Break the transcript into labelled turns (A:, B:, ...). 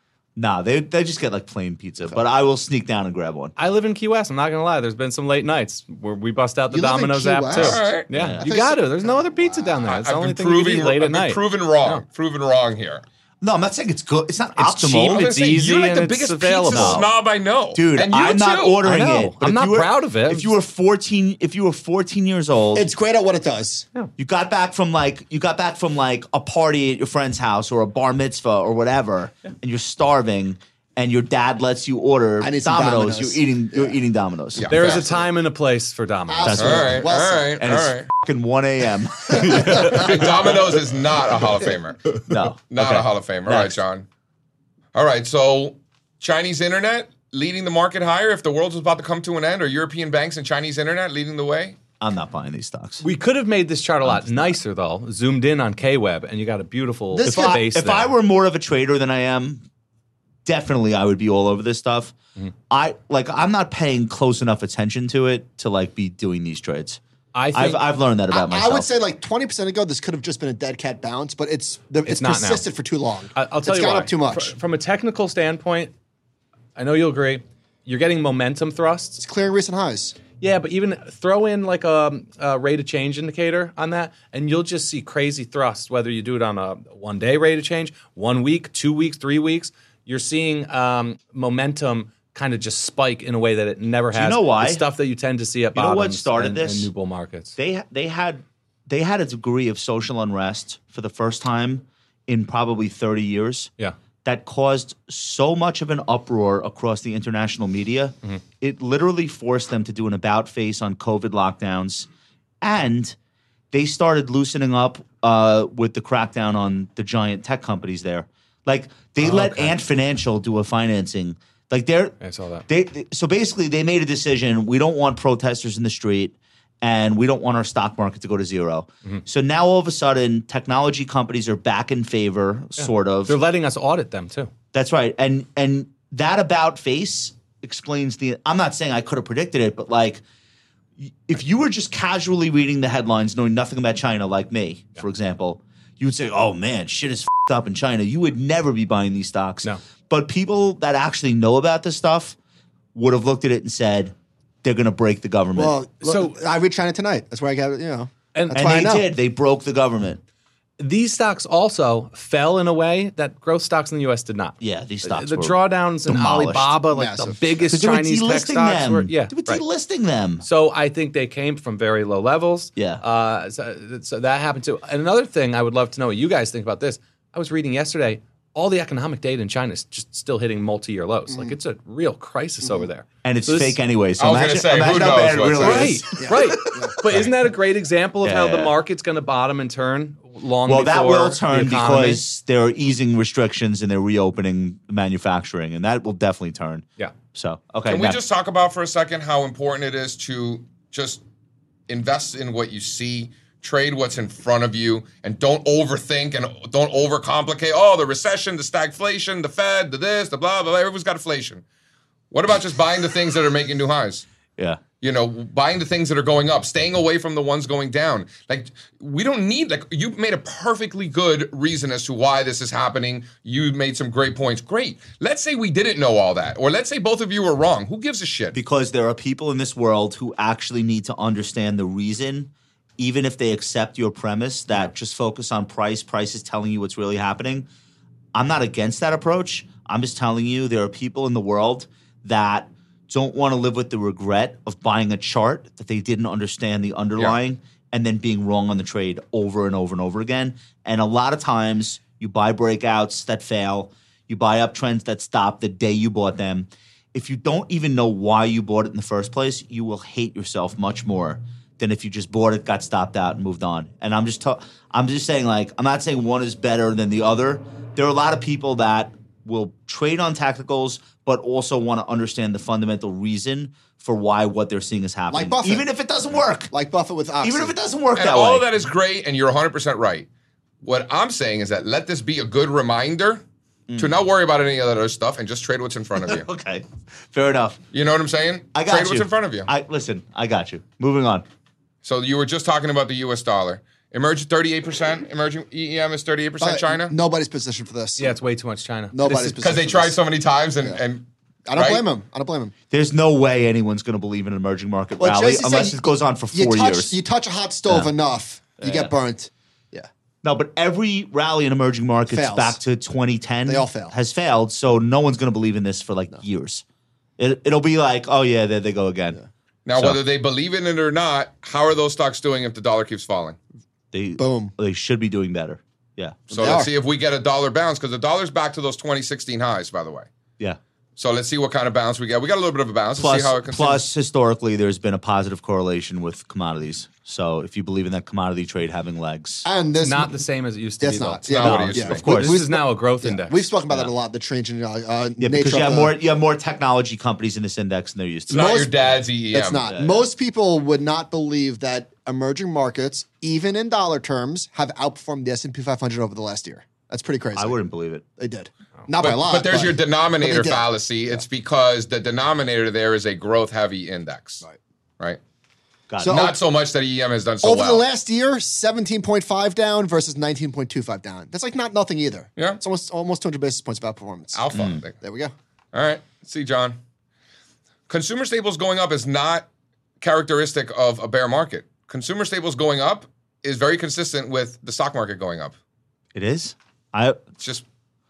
A: Nah, they they just get like plain pizza, but I will sneak down and grab one.
B: I live in Key West. I'm not gonna lie. There's been some late nights where we bust out the
C: You live in
B: Domino's
C: Key
B: app
C: West?
B: too.
D: All right.
B: Yeah,
A: Yeah.
B: you got to. There's no other pizza down there.
D: I-
B: It's the only
D: I've been
B: thing you can
D: proving
B: eat late at
D: I've
B: night.
D: been proven wrong. Proven wrong here.
A: No, I'm not saying it's good. It's not
B: It's
A: optimal.
B: cheap,
D: I was gonna
B: It's
D: say,
B: easy
D: you're like
B: and
D: the
B: it's
D: biggest
B: available.
D: pizza snob I know,
A: Dude,
D: And you
A: I'm not
D: too.
A: ordering
B: I know.
A: it. but
B: I'm
A: if
B: not
A: you were-
B: proud of it.
A: If you were 14, if you were 14 years old,
C: It's great at what it does.
A: you got back from like you got back from like a party at your friend's house or a bar mitzvah or whatever, and you're starving, and your dad lets you order
C: I need some
A: Domino's.
C: Domino's.
A: You're eating you're eating Domino's.
D: Yeah.
B: There is a
D: Faster.
B: time and a place for Domino's.
A: That's
D: All right,
C: Well
D: all
C: said.
D: right,
A: And
D: all right.
A: it's fucking 1 a.m.
D: Domino's is not a Hall of Famer.
A: no.
D: Not
A: Okay.
D: a Hall of Famer. All right,
A: Next.
D: John. All right, so Chinese internet leading the market higher if the world was about to come to an end, or European banks and Chinese internet leading the way?
A: I'm not buying these stocks.
B: We could have made this chart a lot nicer though. Zoomed in on K Web, and you got a beautiful
C: This
A: if I,
B: face.
A: if
B: there.
A: I were more of a trader than I am, definitely I would be all over this stuff.
B: Mm-hmm.
A: I like I'm not paying close enough attention to it to like be doing these trades.
B: I
A: I've
B: think
A: I've learned that
C: I,
A: about
C: I
A: myself.
C: would say like 20% ago, this could have just been a dead cat bounce, but it's the, it's,
B: not now.
C: persisted for too long.
B: I- I'll tell
C: it's
B: you
C: gone
B: why.
C: up too much.
B: Fr- From a technical standpoint, I know you'll agree. You're getting momentum thrusts.
C: it's clearing recent highs.
B: Yeah, but even throw in like a, a rate of change indicator on that, and you'll just see crazy thrusts. Whether you do it on a one day rate of change, one week, two weeks, three weeks, you're seeing um, momentum kind of just spike in a way that it never has.
A: know why?
B: It's stuff that you tend to see at
A: You know what
B: bottoms
A: started
B: and-
A: this?
B: and new bull markets.
A: they they had they had a degree of social unrest for the first time in probably 30 years.
B: yeah,
A: That caused so much of an uproar across the international media.
B: Mm-hmm.
A: It literally forced them to do an about face on COVID lockdowns. And they started loosening up uh, with the crackdown on the giant tech companies there. Like they let Ant Financial do a financing. Like they're
B: Oh, I saw that.
A: they, they- so basically they made a decision we don't want protesters in the street and we don't want our stock market to go to 0
B: Mm-hmm.
A: So now all of a sudden technology companies are back in favor sort of.
B: They're letting us audit them too.
A: That's right. And and that about face explains the I'm not saying I could have predicted it, but like y- if you were just casually reading the headlines knowing nothing about China like me, for example, you would say, "Oh man, shit is fed up in China." You would never be buying these stocks.
B: No.
A: But people that actually know about this stuff would have looked at it and said, "They're going to break the government."
C: Well,
B: So-
C: so I read China tonight. That's where I got it, you know.
B: And-
C: that's
A: and
C: why I
A: they
C: know.
A: did. They broke the government.
B: These stocks also fell in a way that growth stocks in the U.S. did not.
A: Yeah, these stocks.
B: Uh, the
A: were,
B: drawdowns in
A: demolished.
B: Alibaba, like
C: Massive.
B: the biggest
A: they were
B: Chinese tech
A: delisting
B: stocks,
A: them.
B: were yeah.
A: they were
B: right.
A: delisting them.
B: So I think they came from very low levels.
A: Yeah.
B: Uh, so, so that happened too. And another thing I would love to know what you guys think about this. I was reading yesterday. All the economic data in China is just still hitting multi-year lows.
C: Mm-hmm.
B: Like it's a real crisis over there.
A: and it's
B: So this-
A: fake anyway. So
D: I was gonna
A: imagine,
D: say, who
A: imagine how
D: knows
A: bad it
D: what's
A: really
D: up.
B: Right,
A: is.
B: right. But isn't that a great example of
A: Yeah,
B: how the
A: yeah.
B: market's going to bottom and turn long?
A: Well, that
B: before
A: will
B: the
A: turn
B: economy?
A: because they're easing restrictions and they're reopening manufacturing, and that will definitely turn.
B: yeah.
A: So okay,
D: Can we
A: next.
D: just talk about for a second how important it is to just invest in what you see, trade what's in front of you, and don't overthink and don't overcomplicate. Oh, the recession, the stagflation, the Fed, the this, the blah blah. blah. Everyone's got inflation. What about just buying the things that are making new highs?
A: yeah.
D: You know, buying the things that are going up, staying away from the ones going down. Like, we don't need, like, you made a perfectly good reason as to why this is happening. You made some great points. Great. Let's say we didn't know all that, or let's say both of you were wrong. Who gives a shit?
A: Because there are people in this world who actually need to understand the reason, even if they accept your premise that just focus on price, price is telling you what's really happening. I'm not against that approach. I'm just telling you there are people in the world that don't want to live with the regret of buying a chart that they didn't understand the underlying and then being wrong on the trade over and over and over again. And a lot of times you buy breakouts that fail, you buy uptrends that stop the day you bought them. If you don't even know why you bought it in the first place, you will hate yourself much more than if you just bought it, got stopped out, and moved on. And I'm just ta- I'm just saying like I'm not saying one is better than the other. There are a lot of people that will trade on tacticals, but also want to understand the fundamental reason for why what they're seeing is happening,
C: Like Buffett.
A: even if it doesn't work.
C: Like Buffett with Oxy.
A: even if it doesn't work
D: And
A: that
D: all
A: way.
D: of that is great, and you're 100% right. What I'm saying is that let this be a good reminder to not worry about any of that other stuff and just trade what's in front of you.
A: Mm. okay, fair enough.
D: you know what I'm saying?
A: I got
D: trade
A: you.
D: what's in front of you.
A: I listen. I got you. Moving on.
D: so you were just talking about the US dollar. Emerging 38%, emerging EEM is 38%
C: Uh,
D: China.
C: Nobody's positioned for this.
B: Yeah, it's way too much China.
C: Nobody's
D: Because
C: positioned
D: they
C: for
D: tried
C: this.
D: so many times and, and
C: I don't
D: right?
C: blame him. I don't blame him.
A: There's no way anyone's going to believe in an emerging market
C: Well,
A: rally
C: Jesse said
A: unless
C: you-
A: it goes on for
C: You
A: four
C: touch
A: years.
C: you touch a hot stove enough, you get burnt. Yeah.
A: No, but every rally in emerging markets
C: Fails.
A: back to 2010
C: They all fail.
A: has failed. So no one's going to believe in this for like years. It, it'll be like, oh yeah, there they go again.
D: now
A: So-
D: whether they believe in it or not, how are those stocks doing if the dollar keeps falling?
A: They
C: Boom.
A: They should be doing better. Yeah,
D: So
C: They
D: let's
C: are.
D: see if we get a dollar bounce because the dollar's back to those 2016 highs, by the way.
A: yeah.
D: So let's see what kind of bounce we get. We got a little bit of a bounce.
A: Plus,
D: let's see how it continues.
A: plus, historically, there's been a positive correlation with commodities. So if you believe in that commodity trade having legs,
C: And this
B: Not the same as it used to
C: That's
B: be. though.
C: not.
D: not what it used to
C: yeah,
D: be.
C: Of
A: course.
C: course.
B: This
C: We've,
B: is now a growth index.
C: we've spoken about that a lot. The changing uh, uh,
A: yeah, because
C: nature
A: you
C: of
A: have
C: the-
A: more you have more technology companies in this index than there used to.
D: it's
A: be.
D: not your
C: most-
D: dad's E EEM.
C: That's not. Most people would not believe that emerging markets, even in dollar terms, have outperformed the S and P 500 over the last year. That's pretty crazy.
A: I wouldn't believe it.
C: They did. Not by
D: But,
C: a lot.
D: but there's your
C: but
D: denominator
C: they did.
D: fallacy. It's because the denominator there is a growth heavy index. Right. Right.
A: Got
C: So-
A: it.
D: Not so much that EM has done so
C: Oh. over
D: well.
C: the last year, 17.5 down versus 19.25 down. That's like not nothing either.
D: Yeah.
C: It's almost almost 200 basis points of outperformance.
D: Alpha. I think.
C: There we go.
D: All right. Let's see, John. Consumer staples going up is not characteristic of a bear market. Consumer staples going up is very consistent with the stock market going up.
A: It is. I
D: It's just